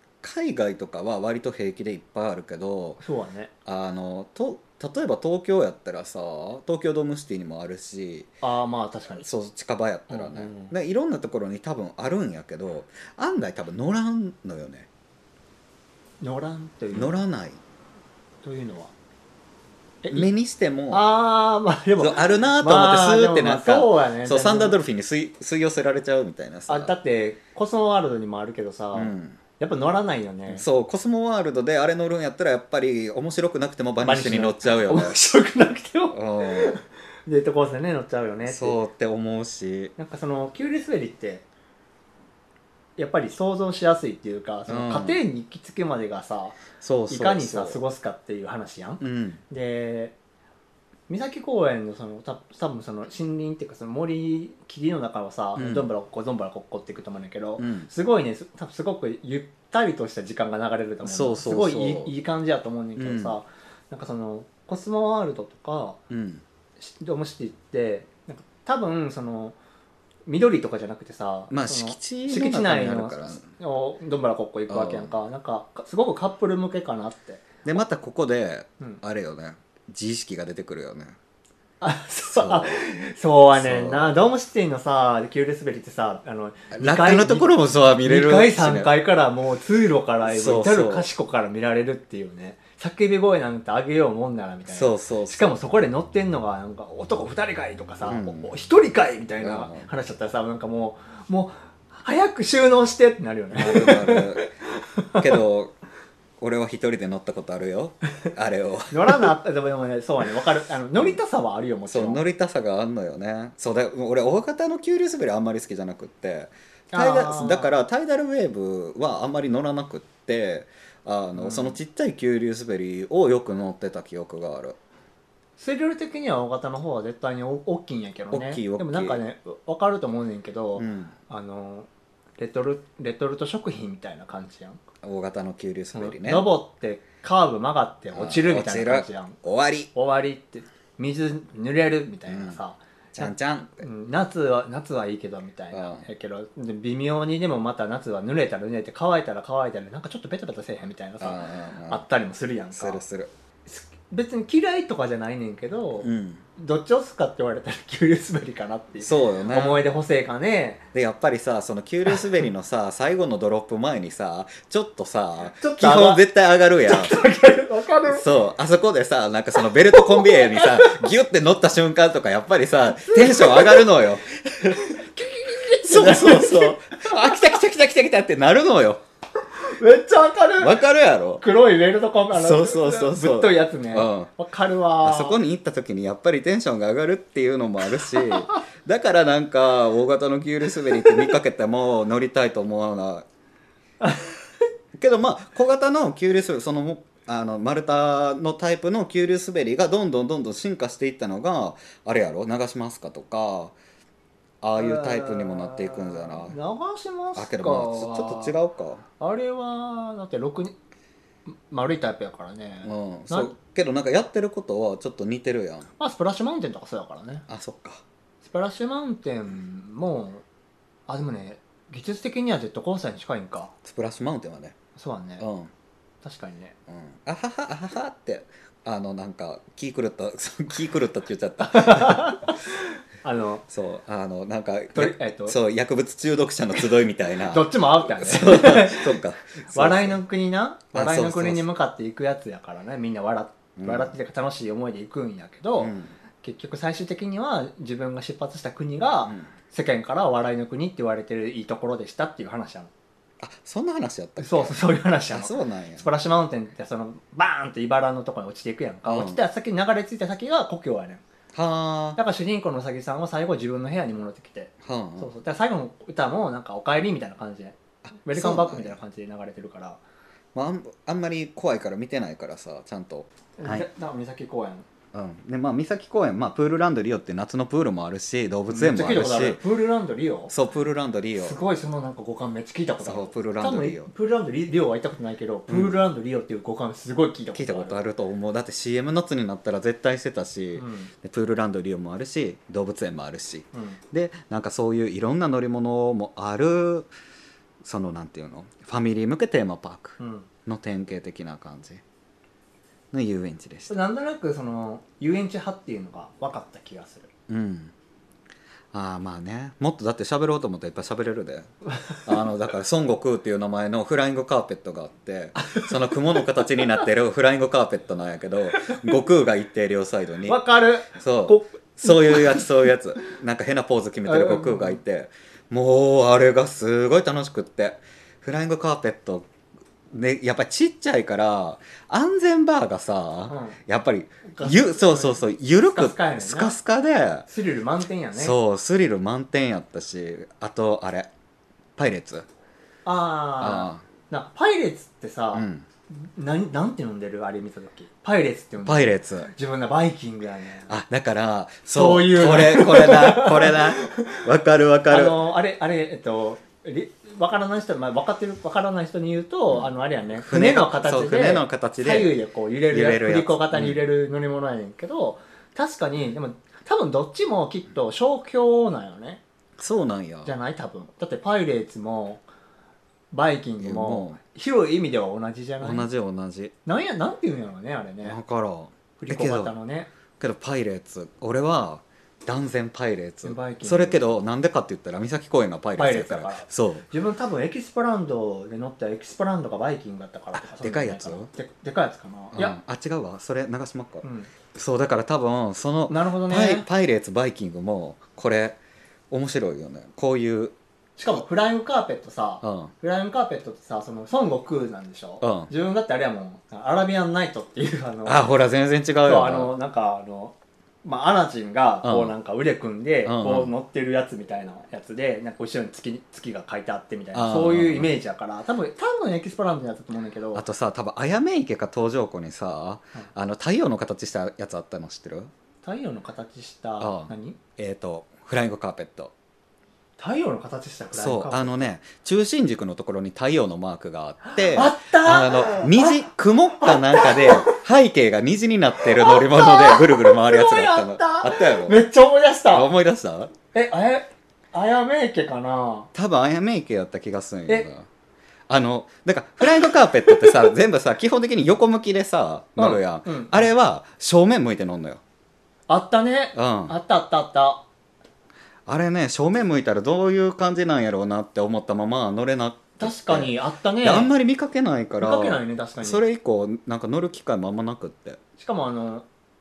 海外とかは割と平気でいっぱいあるけどそうはねあのと例えば東京やったらさ東京ドームシティにもあるしああまあ確かにそう近場やったらね、うんうんでいろんなところに多分あるんやけど案外多分乗らんのよね乗らんという乗らないというのはえ目にしてもああまあでもそうあるなと思ってまあスーってなんかでもまあそうやねそうサンダードルルフィンに吸い吸い寄せられちゃうみたいなさあだってコスモワールドにもあるけどさ、うんやっぱ乗らないよねそうコスモワールドであれ乗るんやったらやっぱり面白くなくてもバニッシュに乗っちゃうよね面白くなくてもうんデートコースでね乗っちゃうよねってそうって思うしなんかその急流滑りってやっぱり想像しやすいっていうかそのうん家庭に行き着くまでがさ、そうそうそういかにさ過ごすかっていう話やん、うんで三崎公園のそのた多分その森林っていうかその森霧の中をさ、うんどんぶらこっこどんぶらこっこっていくと思うんだけど、うんすごいねす多分すごくゆったりとした時間が流れると思うのそうそうそうすごいいいいい感じやと思うんだけどさ、うんなんかそのコスモワールドとかうんしドームシティってなんか多分その緑とかじゃなくてさまあその敷地敷地の中内にあるのからおどんぶらこっこ行くわけやんかなんかかすごくカップル向けかなって、でまたここでうん、あれよね自意識が出てくるよねあそそううあそうはねんそなドームシティのさ急流滑りってさあの落下のところもそう見れる2階しね3階からもう通路からそう至そうるかしこから見られるっていうね叫び声なんてあげようもんならみたいなそうそうしかもそこで乗ってんのがなんか男2人かいとかさ、うんおお一1人かいみたいなうん話だったらさなんかもうもう早く収納してってな るよねなるなるけど俺は一人で乗ったことあるよあれを乗らなあったでもでもねそうはねわかるあの乗りたさはあるよもちそろうん乗りたさがあんのよねそうだ俺大型の急流滑りあんまり好きじゃなくってあタイーダだからタイダルウェーブはあんまり乗らなくってあの、うんそのちっちゃい急流滑りをよく乗ってた記憶がある水量的には大型の方は絶対にお大きいんやけどね大きい大きいでもなんかねわかると思うねんけど、うんあのレトルレトルト食品みたいな感じやん大型の急流滑りね登ってカーブ曲がって落ちるみたいな感じやん終わり終わりって水濡れるみたいなさ、ちゃんちゃんってうん夏は夏はいいけどみたいな、うんやけどで微妙にでもまた夏は濡れたら濡れて乾いたら乾いたらなんかちょっとベタベタせえへんみたいなさ、ああったりもするやんかするする別に嫌いとかじゃないねんけど、うんどっち押すかって言われたら急流滑りかなっていうそうよね思い出補正 かねでやっぱりさその急流滑りのさ 最後のドロップ前にさちょっとさちょっと基本絶対上がるやんわかるわかるそうあそこでさなんかそのベルトコンビエに さギュッて乗った瞬間とかやっぱりさテンション上がるのよそうそうそう あ来た来た来た来た来たってなるのよめっちゃわかるわかるやろ黒いベルトコンあのそうそうそうそうぶっといやつねうんわ、かるわあそこに行った時にやっぱりテンションが上がるっていうのもあるし だからなんか大型の急流滑りって見かけても乗りたいと思わ ないけどまあ小型の急流滑りそのもあの丸太のタイプの急流滑りがどんどんどんどん進化していったのがあれやろ流しますかとかああいうタイプにもなっていくんじゃない流しますかあけどまあちょちうょっと違うかあれはだって6に丸いタイプやからね、うんそうけどなんかやってることはちょっと似てるやんまあスプラッシュマウンテンとかそうやからねあそっかスプラッシュマウンテンもあでもね技術的にはジェットコースターに近いんかスプラッシュマウンテンはねそうだね、うん確かにねうんあははあははってあのなんか気狂った そう気狂ったって言っちゃ ったあのそうあのなんかとりえっとそう薬物中毒者の集いみたい などっちもアウトや ねそうそっか笑いそうの国なそうそう笑いの国に向かっていくやつやからねみんな笑うん笑っててか楽しい思いで行くんやけそど、ううん結局最終的には自分が出発した国がうん世間から笑いの国って言われてるいいところでしたっていう話なのあそんな話やったっけそうそうそういう話なあのそうなんやスプラッシュマウンテンってそのバーンって茨のとこに落ちていくやんか、うん落ちた先に流れ着いた先が故郷やねんはだから主人公のうさぎさんは最後自分の部屋に戻ってきて、あはあそうそうだから最後の歌もなんか「おかえり」みたいな感じであウェルカムバックみたいなそう感じで流れてるから、なんやまああんあんまり怖いから見てないからさちゃんとはいだだから三崎公園うんでまあ三崎公園まあプールランドリオって夏のプールもあるし動物園もあめっるちゃ聞いたことあしるプールランドリオそうプールランドリオすごいそのなんか五感めっちゃ聞いたことあるそうプールランドリオ多分プールランドリリオは行ったことないけど、うんプールランドリオっていう五感すごい聞いたことある聞いたことあると思うだって CM 夏になったら絶対してたし、うんでプールランドリオもあるし動物園もあるしうんでなんかそういういろんな乗り物もあるそのなんていうのファミリー向けテーマパークうん、の典型的な感じの遊園地でした、なんとなくその遊園地派っていうのが分かった気がするうん、ああまあねもっとだって喋ろうと思ったらいっぱい喋れる であのだから孫悟空っていう名前のフライングカーペットがあってその雲の形になってるフライングカーペットなんやけど悟空が行って両サイド に分かるそうこそういうやつそういうやつなんか変なポーズ決めてる悟空がいてもうあれがすごい楽しくってフライングカーペットねやっぱちっちゃいから安全バーがさ、うんやっぱりガスゆそうそうそうゆるくスカスカやねんなスカスカで、スリル満点やねそうスリル満点やったしあとあれパイレーツああなパイレーツってあさう、ん、なん、なんて呼んでるあれ見た時パイレーツって呼んでるパイレーツ自分のバイキングやねあだからそういうのこれこれだこれだわかるわかあるのあれあれえっとり分からない人、まあ、分かってる分からない人に言うと、あのあれやね船船がの形そうで船の形で左右でこう揺れる揺やれつるやつ振り子型に揺れる乗り物やねんけど、確かにでも多分どっちもきっと商標なんよねそうなんやじゃない多分だってパイレーツもバイキングもも広い意味では同じじゃない同じ同じなんやなんていうんやろうねあれだねから振り子型のねけどパイレーツ俺は断然パイレーツバイキングそれけどなんでかって言ったら三崎公園がパイレーツやからパイレーツだからそう自分多分エキスパランドで乗ったエキスパランドがバイキングだったからとかあでかいやつそううんじゃないかなででかいやつかな、うんいや、あ違うわそれ長島か、うん、そうだから多分そのなるほどパイねパイレーツバイキングもこれ面白いよねこういうしかもフライングカーペットさうんフライングカーペットってさその孫悟空なんでしょ、うん自分だってあれやもんアラビアンナイトっていうあ のあほら全然違うそうよあのなんかあのまあ、アナジンがうこうんなんか腕組んでうんうんこう乗ってるやつみたいなやつでなんか後ろに月月が書いてあってみたいうんなうんうんそういうイメージやから多分多分エキスパランドやったと思うんだけどあとさ多分あやめ池か東条湖にさ、あの太陽の形したやつあったの知ってる太陽の形したうん何えっ、とフライングカーペット太陽の形したフラインそグカうーペッあトのね中心軸のところに太陽のマークがあってあったあの虹雲かなんかで背景が虹になってる乗り物でぐるぐる回るやつがあったのすごいあったあったやろめっちゃ思い出した思い出したえあやあやめ池かな多分あやめ池やった気がするんやえなあのだからフライングカーペットって さ全部さ基本的に横向きでさ乗るやん、うんうんあれは正面向いて乗んのよあったねうんああったあったあったれね正面向いたらどういう感じなんやろうなって思ったまま乗れなくて確かにあったねであんまり見かけないから見かけないね確かにそれ以降なんか乗る機会もあんまなくってしかもあの